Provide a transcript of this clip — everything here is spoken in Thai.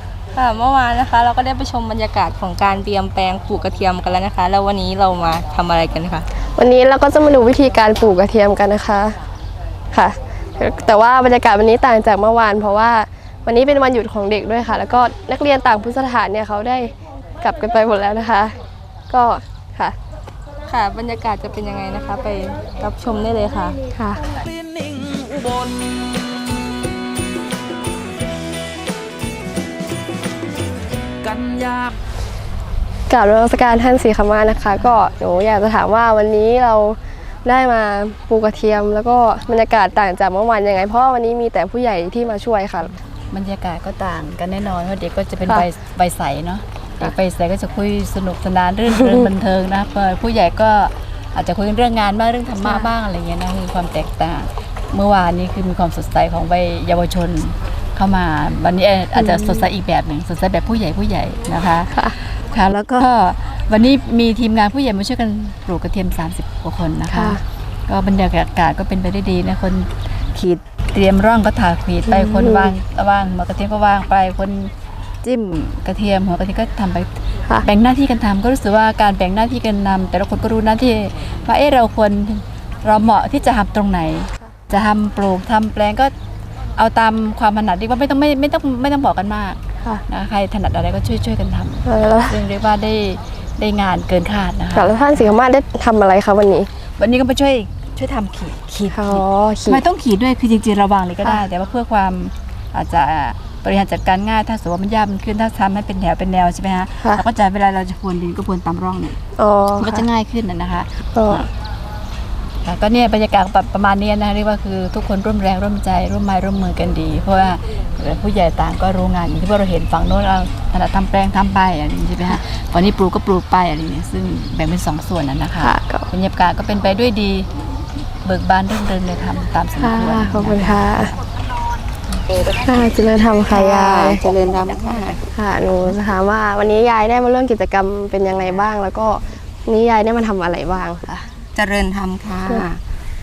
ค่ะเมื่อวานนะคะเราก็ได้ไปชมบรรยากาศของการเตรียมแปลงปลูกกระเทียมกันแล้วนะคะ แล้ววันนี้เรามาทำอะไรกันคะวันนี้เราก็จะมาดูวิธีการปลูกกระเทียมกันนะคะค่ะ แต่ว่าบรรยากาศวันนี้ต่างจากเมื่อวาน เพราะว่าวันนี้เป็นวันหยุดของเด็กด้วยค่ะ แล้วก็นักเรียนต่างพุทธสถานเนี่ยเขาได้ กลับกันไปหมดแล้วนะคะ ก็ค่ะ ค่ะ บรรยากาศจะเป็นยังไงนะคะ ไปรับชมได้เลยค่ะค่ะคลีนนิ่งอุบลกันยากราบนมัสการท่านสีขมานะคะ ก็หนูอยากจะถามว่าวันนี้เราได้มาปลูกกระเทียม แล้วก็บรรยากาศต่างจากเมื่อวานยังไง เพราะว่าวันนี้มีแต่ผู้ใหญ่ที่มาช่วยค่ะ บรรยากาศก็ต่างกันแน่นอนว่าเด็กก็จะเป็นค่ะใบใบใสเนาะเด็ กใบใสก็จะคุยสนุกสนานเรื่องเรื่องบันเทิงนะเปิดผู้ใหญ่ก็อาจจะคุยเรื่องงานบ้างเรื่องธรรมะบ้างอะไรเงี้ยนะคือความแตกต่าง เมื่อวานนี้คือมีความสดใสของวัยเยาวชนเข้ามาวันนี้อาจจะสดใสอีกแบบหนึ่งสดใสแบบผู้ใหญ่ผู้ใหญ่นะคะค่ะค่ะแล้วก็วันนี้มีทีมงานผู้ใหญ่มาช่วยกันปลูกกระเทียม 30กว่าคนนะคะค่ะก็บรรยากาศก็เป็นไปได้ดีนะคนขีดเตรียมร่องก็ถาขีดไปอืมคนวางวางหัวกระเทียมก็วางไปคน จิ้มกระเทียมหัวกระเทียมก็ทำไปค่ะ แบ่งหน้าที่กันทำก็รู้สึกว่าการแบ่งหน้าที่กันนำแต่ละคนก็รู้หน้าที่ว่าเอ๊ะเราควรเราเหมาะที่จะทำตรงไหน จะทำปลูกทำแปลงก็เอาตามความถนัดดีว่าไม่ต้องไม่ไม่ต้องไม่ต้องบอกกันมากค่ะ นะใครถนัดอะไรก็ช่วยช่วยกันทำเออแล้วซึ่งเรียกว่าได้ได้งานเกินคาดนะคะค่ะแล้วท่านสีขมาได้ทำอะไรคะวันนี้วันนี้ก็มาช่วยช่วยทำขีดขีดอ๋อขีทำดไมต้องขีดด้วยคือจริงๆเราวางเลยก็ได้ ค่ะแต่ว่าเพื่อความอาจจะ บริหารจัดการง่าย ถ้าสมมติว่ามันยากมันขึ้นถ้าทำให้เป็นแถวเป็นแนวใช่ไหมฮะค่ะ เราก็จะเวลาเราจะพรวนดินก็พรวนตามร่องเนี่ยอ๋อมันก็จะค่ะง่ายขึ้นนะนะคะ อ๋อ ค่ะก็เนี่ยบรรยากาศประประมาณเนี้ยนะคะเรียกว่าคือทุกคนร่วมแรงร่วมใจร่วมไม้ร่วมมือกันดี เพราะว่าผู้ใหญ่ต่างก็รู้งานอย่างที่พวกเราเห็นฝั่งโน้นเราถนัดทำแปลงทำไปอะไรอย่างนี้ใช่ไหมฮะฝั่งนี้ปลูกก็ปลูกไปอะไรอย่างเงี้ยซึ่งแบ่งเป็นสองส่วนนั้นนะคะค่ะก็ บรรยากาศก็เป็นไปด้วยดีเบิกบานรื่นเริงเลยทำตามสมค่ะควรขอบคุณค่ะ ค่ะเจริญธรรมค่ะยายเจริญธรรมค่ะค่ะหนูจะถามว่าวันนี้ยายได้มาร่วมกิจกรรมเป็นยังไงบ้าง แล้วก็วันนี้ยายได้มาทำอะไรบ้างคะเจริญธรรมค่ะค่ะ